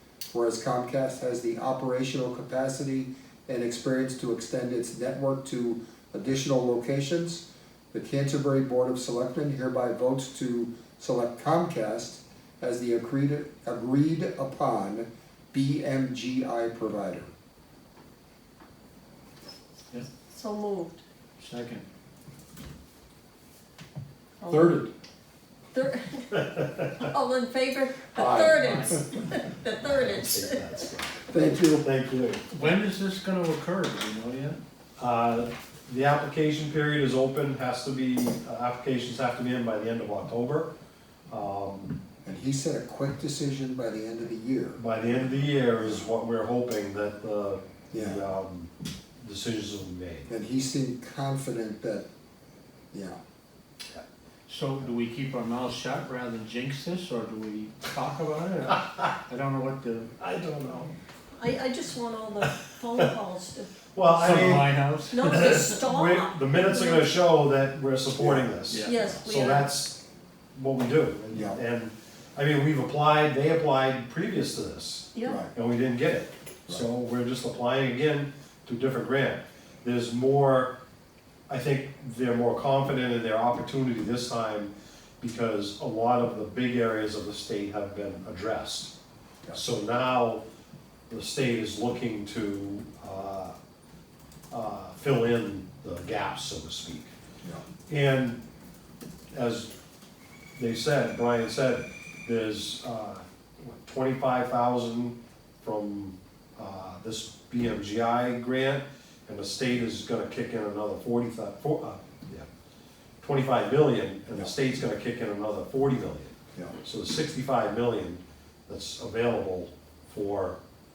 whereas Comcast has the operational capacity and experience to extend its network to additional locations, the Canterbury Board of Selectmen hereby votes to select Comcast as the agreed, agreed upon BMGI provider. so moved. Second. All- Thirded. Third. All in favor? The Aye. third is, the third is. Thank you. Thank you. When is this gonna occur, do you know yet? Uh, The application period is open, has to be, uh, applications have to be in by the end of October. Um, And he said a quick decision by the end of the year. By the end of the year is what we're hoping that the, the Yeah. um, decisions will be made. And he seemed confident that, yeah, So do we keep our mouths shut rather than jinx this, or do we talk about it? I I don't know what to, I don't know. I, I just want all the phone calls to, Well, I some of mean, my house. no, to stop. we're- the minutes are gonna show that we're supporting this. Yeah. Yes, we So are. that's what we do. And- Yeah. And, I mean, we've applied, they applied previous to this. Yeah, right, and we didn't get it. So we're just applying again to a different grant. There's more, I think they're more confident in their opportunity this time because a lot of the big areas of the state have been addressed. Yeah. So now the state is looking to uh, uh, fill in the gaps, so to speak. yeah. And as they said, Brian said, there's uh, what, 25,000 from uh, this BMGI grant, and the state is gonna kick in another 40, thou- four- uh, yeah, 25 million, and Yeah. the state's gonna kick in another 40 million. Yeah, So the 65 million that's available for